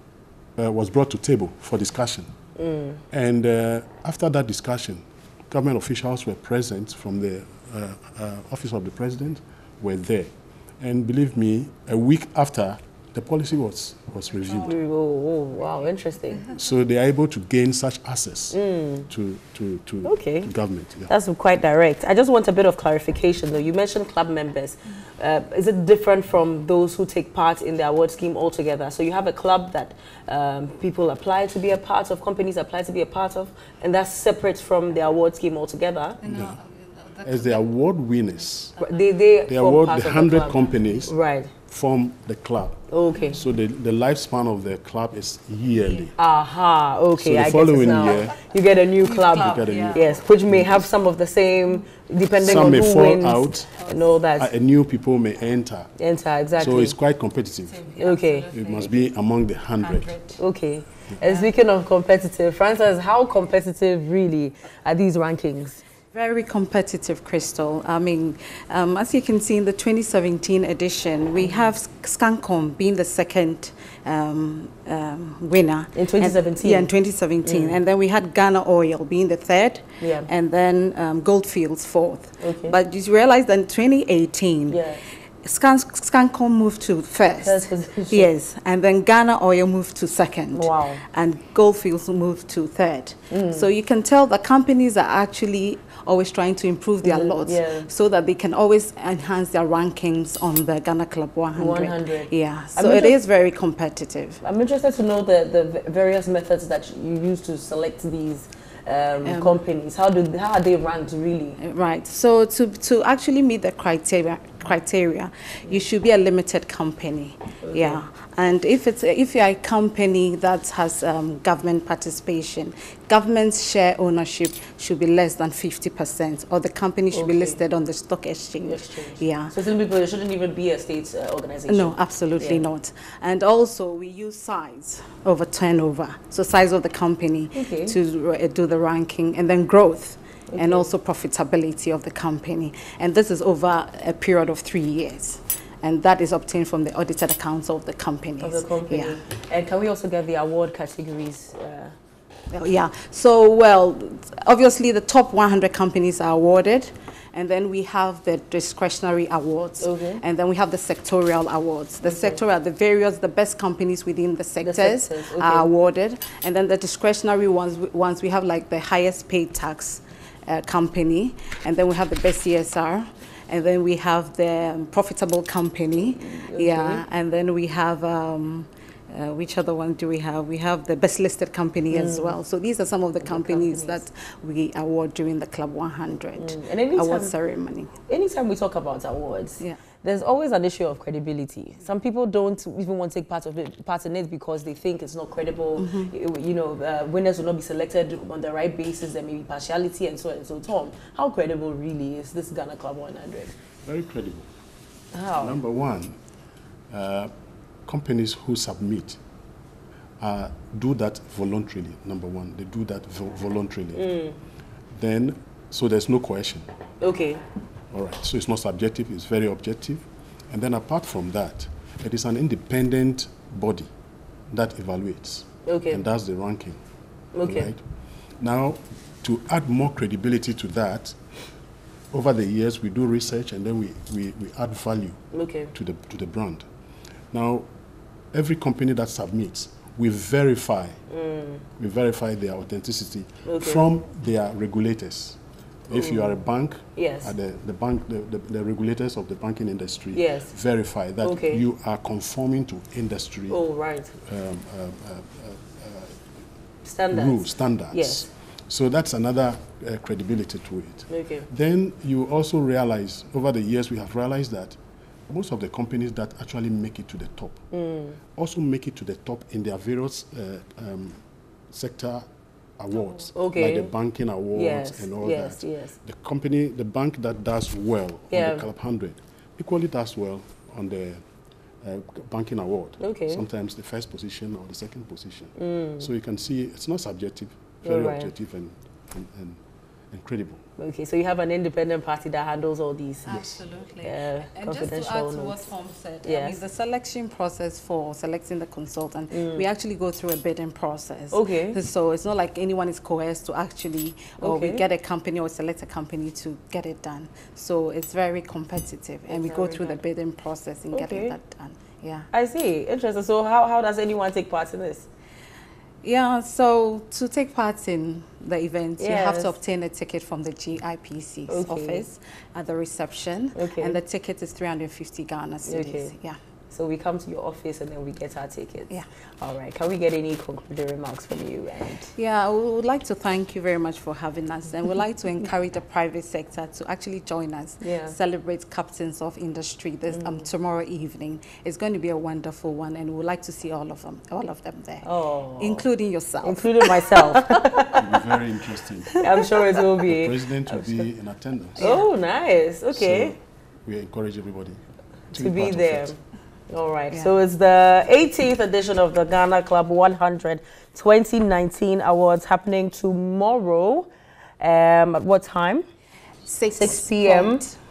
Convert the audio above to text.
uh, was brought to table for discussion. Mm. And uh, after that discussion, government officials were present from the uh, uh, office of the president, were there. And believe me, a week after, the policy was, was reviewed. Oh, oh, wow. Interesting. So they are able to gain such access to, to, to, Mm. Okay. to government. Yeah. That's quite direct. I just want a bit of clarification, though. You mentioned club members. Uh, is it different from those who take part in the award scheme altogether? So you have a club that um, people apply to be a part of, companies apply to be a part of, and that's separate from the award scheme altogether. No, As the award winners, They, they the award, the 100 club. companies Right. form the club. Okay. So the, the lifespan of the club is yearly. Aha. Okay. So the I following it year- you get a new club. club, You get a new. Yes, which may have some of the same, depending Some on may who fall wins out. and all that. Uh, new people may enter. Enter exactly. So it's quite competitive. Okay. It must be among the 100. 100. Okay. And speaking of competitive, Francis, how competitive really are these rankings? Very competitive, Crystal. I mean, um, as you can see in the 2017 edition, we have Scancom being the second um, um, winner. In 2017? And, yeah, in 2017. And then we had Ghana Oil being the third. Yeah. And then um, Goldfields fourth. Okay. But you realize that in 2018, Yeah. Scan, Scancom moved to first. First. Yes, and then Ghana Oil moved to second. Wow. And Goldfields moved to third. So you can tell the companies are actually always trying to improve their lots yeah. so that they can always enhance their rankings on the Ghana Club 100. 100. Yeah, I'm so it is very competitive. I'm interested to know the, the various methods that you use to select these um, Um, companies. How do how are they ranked really? Right. So to, to actually meet the criteria, criteria, you should be a limited company. Yeah. And if it's if you're a company that has um, government participation, government's share ownership should be less than 50%, or the company should be listed on the stock exchange. Exchange. Yeah. So some people, it shouldn't even be a state uh, organization. No, absolutely Yeah. not. And also, we use size over turnover, so size of the company Okay. to uh, do the ranking, and then growth, and also profitability of the company. And this is over a period of three years, and that is obtained from the audited accounts of the companies. Of the company. Yeah. And can we also get the award categories? Uh, Oh, Yeah. So, well, obviously the top 100 companies are awarded, and then we have the discretionary awards, Okay. and then we have the sectorial awards. The sectorial, the various, the best companies within the sectors, sectors, okay. are awarded, and then the discretionary ones, ones we have like the highest paid tax uh, company, and then we have the best CSR. and then we have the profitable company, okay. yeah, and then we have. Um, uh, which other one do we have? We have the best listed company mm. as well. So these are some of the, the companies, companies, that we award during the Club 100 mm. and anytime, award ceremony. Anytime we talk about awards, yeah. there's always an issue of credibility. Some people don't even want to take part of it, part in it because they think it's not credible. Mm -hmm. You know, uh, winners will not be selected on the right basis. There may be partiality and so on. and So Tom, how credible really is this Ghana Club 100? Very credible. How? Number one. Uh, companies who submit uh, do that voluntarily, number one. They do that vo voluntarily. Mm. Then, so there's no coercion. Okay. All right. So it's not subjective, it's very objective. And then apart from that, it is an independent body that evaluates. Okay. And that's the ranking. Okay. Right? Now, to add more credibility to that, over the years we do research and then we, we, we add value okay. to the to the brand. Now, every company that submits, we verify, mm. we verify their authenticity okay. from their regulators. If mm. you are a bank, yes. the, the bank, the, the, the, regulators of the banking industry yes. verify that okay. you are conforming to industry oh, right. um, uh, uh, uh, standards. rules, standards. Yes. So that's another uh, credibility to it. Okay. Then you also realize, over the years we have realized that most of the companies that actually make it to the top mm. also make it to the top in their various uh, um, sector awards, oh, okay. like the banking awards yes, and all yes, that. Yes. The company, the bank that does well yeah. on the Club 100, equally does well on the uh, banking award. Okay. Sometimes the first position or the second position. Mm. So you can see it's not subjective, very right. objective and, and, and incredible. Okay, so you have an independent party that handles all these. Absolutely. Uh, and just to add to what Tom said, yes. I mean, the selection process for selecting the consultant, mm. we actually go through a bidding process. Okay. So it's not like anyone is coerced to actually, or okay. we get a company or select a company to get it done. So it's very competitive, and we go through the bidding process and okay. getting that done. Yeah. I see. Interesting. So how, how does anyone take part in this? Yeah, so to take part in the event, yes. you have to obtain a ticket from the GIPC okay. office at the reception. Okay. And the ticket is 350 Ghana cedis. Okay. Yeah. So we come to your office and then we get our tickets. Yeah. All right. Can we get any concluding remarks from you? And yeah, we would like to thank you very much for having us, and we'd like to encourage the private sector to actually join us. Yeah. Celebrate captains of industry this um, mm. um, tomorrow evening. It's going to be a wonderful one, and we'd like to see all of them, all of them there, oh. including yourself, including myself. Very interesting. I'm sure it will be. The president will be in attendance. Oh, nice. Okay. So we encourage everybody to, to be, be there. All right. Yeah. So it's the 18th edition of the Ghana Club 100 2019 Awards happening tomorrow. Um, at what time? 6, 6 p.m.